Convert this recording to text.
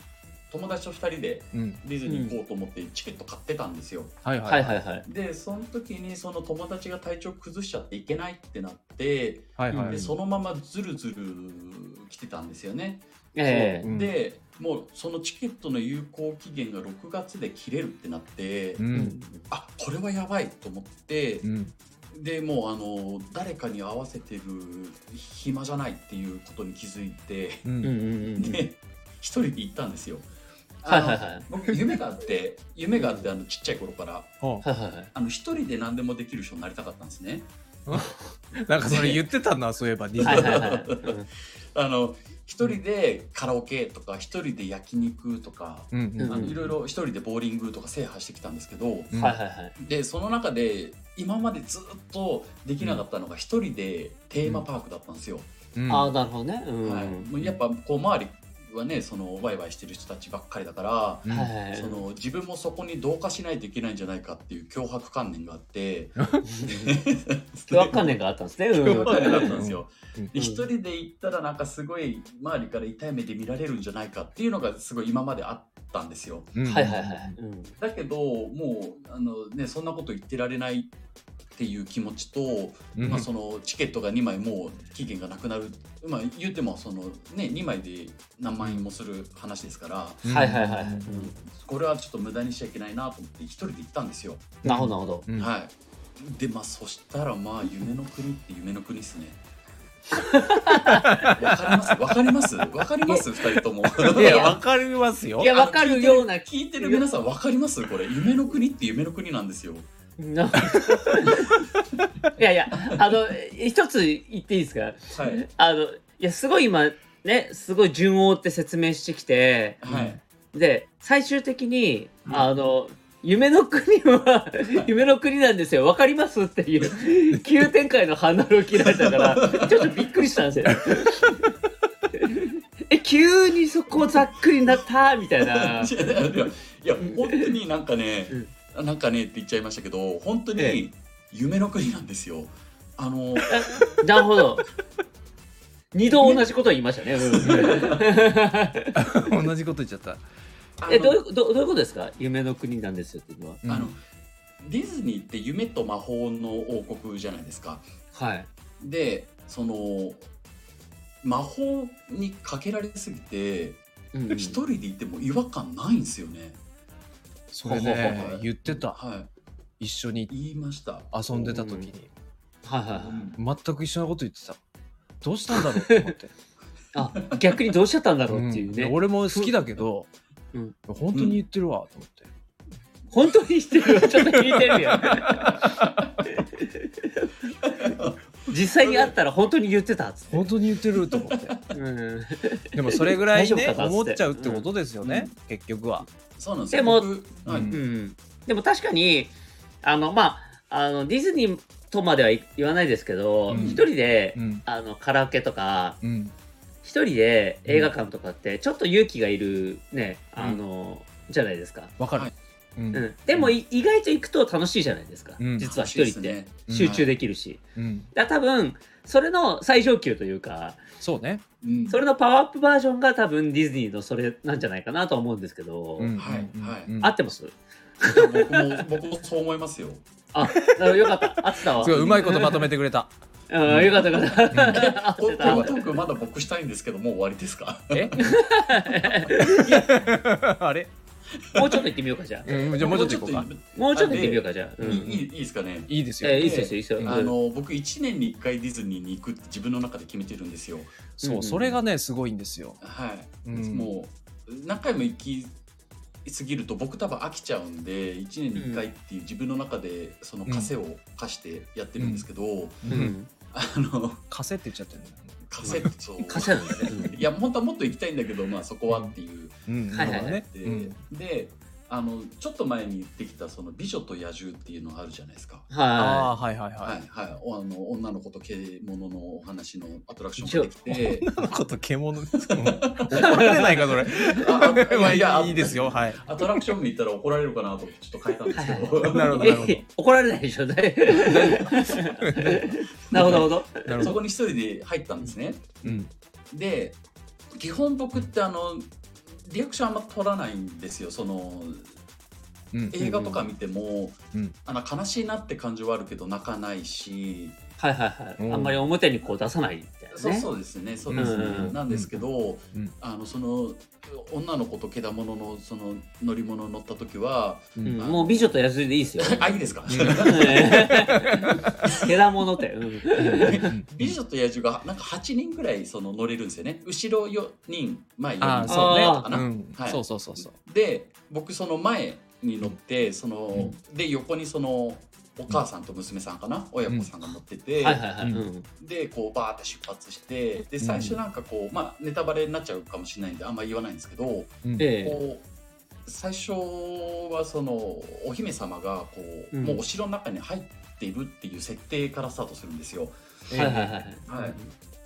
友達と2人でうん。ディズニー行こうと思ってチケット買ってたんですよ、はいははいい。はいはい。でその時にその友達が体調崩しちゃって行けないってなってはいはうでい。そのままずるずる来てたんですよね、ええうんでもうそのチケットの有効期限が6月で切れるってなって、ううんん。あこれはやばいと思って、うん。でもうあの誰かに合わせてる暇じゃないっていうことに気づいてうんうんうんうんうんで一人で行ったんですよ。 はあいのはいはい僕夢があって夢があってあのちっちゃい頃からおはいはいはいあの一人で何でもできる人になりたかったんですね。なんかそれ言ってたなそういえばはいはいは20いうんあの一人でカラオケとか一人で焼肉とかうんうんあうのんいろいろ一人でボーリングとか制覇してきたんですけどうんはいはいはいでその中で今までずっとできなかったのが一人でテーマパークだったんですよ。うんああなるほどねうんはい、もうやっぱこう周りはねそのワイワイしてる人たちばっかりだから。うんはいはいはい その自分もそこに同化しないといけないんじゃないかっていう脅迫観念があ ってわかんねえがあったんですねうん脅迫観念があったんですよ。うん で一人で行ったらなんかすごい周りから痛い目で見られるんじゃないかっていうのがすごい今まであったんですよ。うんはいはいはいうんだけどもうあの、ね、そんなこと言ってられないっていう気持ちと、うんまあ、そのチケットが2枚もう期限がなくなる、まあ、言うてもその、ね、2枚で何万円もする話ですから。うんはいはいはいうんこれはちょっと無駄にしちゃいけないなと思って一人で行ったんですよ。なるほどなるほうんはい。で、まあ、そしたら、まあ、夢の国って夢の国で すね。わかります。わかります。わかります。二人とも。いややわかりますよどいやわかる ような聞いてる皆さん、わかります。これ、夢の国って夢の国なんですよ。ないやいやあの一つ言っていいですかはい。あのいやすごい今ねすごい順を追って説明してきてはい。で最終的に、うんあの夢の国 は夢の国なんですよわかりますっていう急展開の反応を切られたからちょっとびっくりしたんで すよ。え急にそこざっくりになったみたいな。 いやいやいや、本当になんかね、なんかねって言っちゃいましたけど、本当えに夢の国なんですよ。あの、あなるほど。二度同じことを言いましたね。 うん 同じこと言っちゃったあ えのどういうどうどういうことですか夢の国なんですよっていうのは。うんあのディズニーって夢と魔法の王国じゃないですか。はい。でその魔法にかけられすぎてうんうん一人でいても違和感ないんですよね。それねはい言ってたは一緒にい、言いました。遊んでた時にはいはいうはい。ん全く一緒なこと言ってたどうし たんだろうって思ってあ逆にどうしちゃったんだろうっていううんね。俺も好きだけど、うん本当に言ってるわと思って、本当にしてるちょっと聞いて るよ実際に会ったら本当に言ってたっつって、本当に言ってると思 ってうん、でもそれぐら大い丈ね夫かなっつ思っってちゃうってことですよね、結局はそうなんですよ。でも僕はういんうん、でも確かにあのまああのディズニーとまでは言わないですけどう一、ん人で、うんあのカラオケとかうん一人で映画館とかってちょっと勇気がいるねあの、じゃないですか、わかる、はいうんうん、でもい意外と行くと楽しいじゃないですか、うん実は一人って、楽しいすね集中できるし、うんだから多分それの最上級というかそうね、うんそれのパワーアップバージョンが多分ディズニーのそれなんじゃないかなとは思うんですけど、うんはいうんはいうん合ってます僕も僕もそう思いますよ。あ、なるよかった。合ってたわ。すごいうまいことまとめてくれたうん、よかったよか っこた。合っこてた。のトークまだ僕したいんですけどもう終わりですか。え あれ、もうちょっと行ってみようか、じゃうん、 じゃあもうちょっといこうかもうちょっあ。もうちょっと行ってみようか、じゃあ。うとんいいいいいいですかね。いいですよ、えーいいっすよ、いいっすよ。うんあの僕1年に1回ディズニーに行くって自分の中で決めてるんですよ。そう、それがねすごいんですよ、はい。うんもう何回も行き過ぎると僕多分飽きちゃうんで1年に1回っていう自分の中でその枷を課してやってるんですけど、ううん、ん。あの稼って言っちゃってるんだよね枷ってそ う稼いだんだね。いや本当はもっと行きたいんだけどまあそこはっていううん、はいはいはいなるほで、どね、であのちょっと前に言ってきたその美女と野獣っていうのがあるじゃないですか。うんああははいはいはい、はいはい、おあの女の子と獣のお話のアトラクションができ て女の子と獣 ですか怒られ ないかそれああまあいやいいですよはいアトラクションに行ったら怒られるかなと思ってちょっと変えたんですけは ど。い なるほどい。え、怒られないでしょ、誰なるほど、なるほど。な るそほこど、に一人で入ったんですね。うん、で基本僕ってあのリアクションあんま取らないんですよそのうん映画とか見ても、うんあの悲しいなって感情はあるけど泣かないしはいはいはうい。んあんまり表にこう出さないみたいそうそうですねそうですね、うんなんですけど、うんあのその女の子とけだもののその乗り物乗った時はううんんもう美女と野獣でいいですよ。あいいですか、 けだものって。うん美女と野獣がなんか8人ぐらいその乗れるんですよね後ろ4人前ああ4人そうねあーなうんはいそうそうそうそうで僕その前に乗ってその、で横にそのお母さんと娘さんかな、親子さんが乗ってて、はいはいはい。ううんでこうバーって出発してで最初なんかこう、まあネタバレになっちゃうかもしれないんであんま言わないんですけど、うんえこう最初はそのお姫様がこう、うんもうお城の中に入っているっていう設定からスタートするんですよ。え。はいはいはい。は